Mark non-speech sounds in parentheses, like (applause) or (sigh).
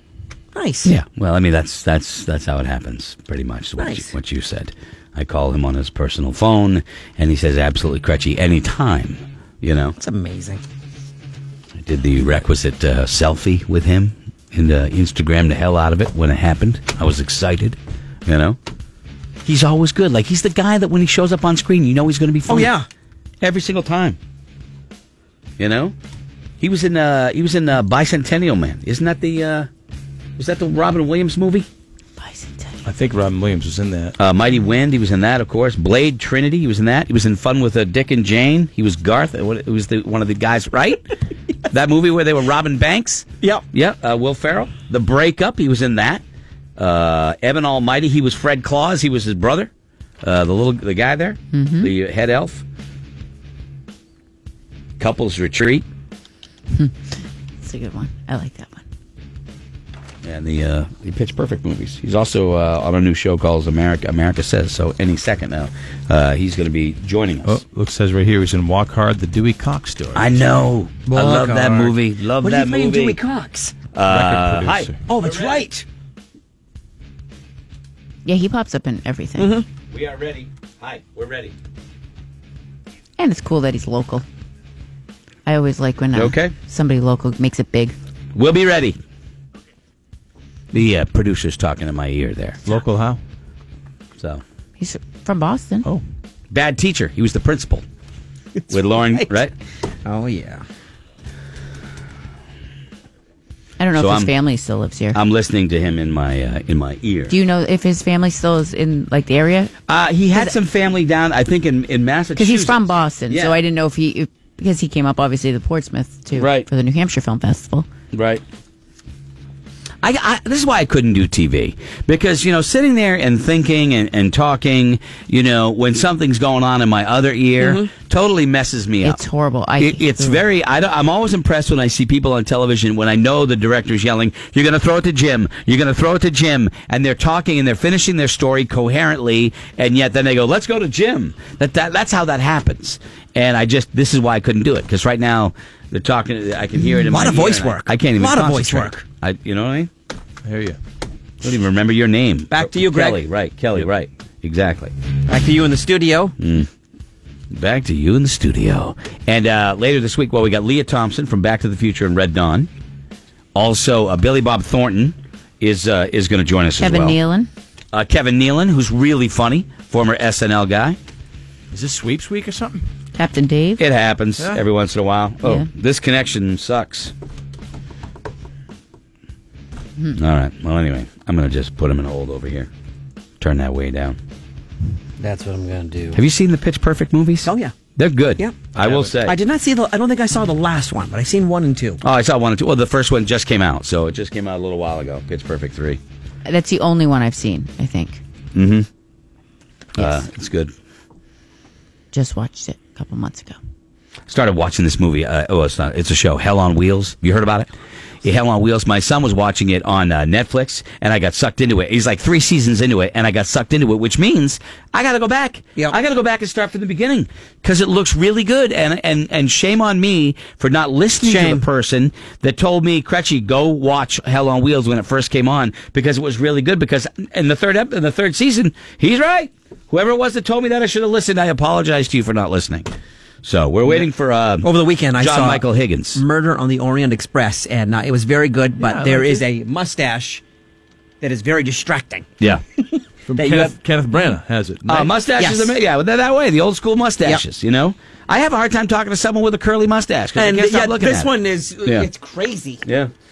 Nice. Yeah. Well, I mean that's that's that's how it happens, pretty much. What, Nice. you, what you said. I call him on his personal phone, and he says absolutely Crutchy anytime. You know, It's amazing. I did the requisite uh, selfie with him and uh, Instagram the hell out of it when it happened. I was excited. You know, he's always good. Like he's the guy that when he shows up on screen, you know he's going to be funny. Oh, yeah. Oh, every single time. You know, he was in uh he was in uh, Bicentennial Man. Isn't that the uh, was that the Robin Williams movie? I think Robin Williams was in that. Uh, Mighty Wind, he was in that, of course. Blade Trinity, he was in that. He was in Fun with uh, Dick and Jane. He was Garth. uh, what- He was the, one of the guys, right? That movie where they were robbing banks. Yep. Yeah, uh, Will Ferrell. The Breakup, he was in that. Uh, Evan Almighty, he was Fred Claus. He was his brother, uh, the little the guy there, the uh, head elf. Couples Retreat It's a good one. I like that one. and the uh, the Pitch Perfect movies. He's also uh, on a new show called America America Says. So any second now, uh, he's going to be joining us. Oh, looks says right here he's in Walk Hard, the Dewey Cox story. I know. I love that Walker. movie. Love What are that you playing, movie. Dewey Cox? Uh, hi. Record producer. Oh, that's right. Yeah, he pops up in everything. We are ready. Hi, we're ready. And it's cool that he's local. I always like when uh, You okay? somebody local makes it big. We'll be ready. The uh, producer's talking in my ear there. Local how? So He's from Boston. Oh, bad teacher. He was the (laughs) principal with Lauren, right? Oh yeah. I don't know So if his I'm- family still lives here. I'm listening to him in my uh, in my ear. Do you know if his family still is in like the area? Uh, he had some family down, I think, in in Massachusetts. Because he's from Boston, Yeah. so I didn't know if he if- because he came up obviously to Portsmouth too Right. for the New Hampshire Film Festival. Right. I, I, this is why I couldn't do TV because you know sitting there and thinking and, and talking, you know, when something's going on in my other ear, totally messes me up. It's horrible. I It- hate it's it. very. I don't, I'm always impressed when I see people on television when I know the director's yelling, "You're going to throw it to Jim. You're going to throw it to Jim," and they're talking and they're finishing their story coherently, and yet then they go, "Let's go to Jim." That, that that's how that happens. And I just this is why I couldn't do it because right now they're talking. I can hear it in Lot my of ear, voice and I- work. I, can't even. Lot of voice concentrate. work. I you know what I mean. I hear you. I don't even remember your name. Back to you, Greg. Kelly, right. Kelly, right. Exactly. Back to you in the studio. Back to you in the studio. And uh, later this week, well, we got Leah Thompson from Back to the Future and Red Dawn. Also, uh, Billy Bob Thornton is uh, is going to join us Kevin as well. Nealon. Uh, Kevin Nealon, who's really funny, former SNL guy. Is this sweeps week or something? Captain Dave. It happens Yeah. every once in a while. Oh, Yeah. this connection sucks. All right. Well, anyway, I'm going to just put him in hold over here. Turn that way down. That's what I'm gonna do. Have you seen the Pitch Perfect movies? Oh, yeah. They're good. Yeah. I will say. I did not see the. I don't think I saw the last one, but I seen one and two. Oh, I saw one or two. Well, the first one just came out, so it just came out a little while ago. Pitch Perfect 3. That's the only one I've seen. I think. Mm-hmm. Uh, it's good. Just watched it a couple months ago. Started watching this movie. Uh, oh, it's not. It's a show. Hell on Wheels. You heard about it? Yeah, Hell on Wheels. My son was watching it on uh, Netflix, and I got sucked into it. He's like three seasons into it, and I got sucked into it, which means I got to go back. Yep. I got to go back and start from the beginning because it looks really good. And and and shame on me for not listening to Shame. the person that told me, Crutchy, go watch Hell on Wheels when it first came on because it was really good. Because in the third ep- in the third season, he's right. Whoever it was that told me that I should have listened, I apologize to you for not listening. So we're waiting for uh, Over the weekend, I John saw Michael Higgins. Murder on the Orient Express, and uh, it was very good. But Yeah, I there like is a mustache that is very distracting. (laughs) Yeah, From That Kenneth, you Kenneth Branagh has it. uh, mustaches. Yes. Are made, yeah, they're that way. The old school mustaches. You know, I have a hard time talking to someone with a curly mustache because I And can't stop yeah, looking this at it. one is Yeah. it's crazy. Yeah.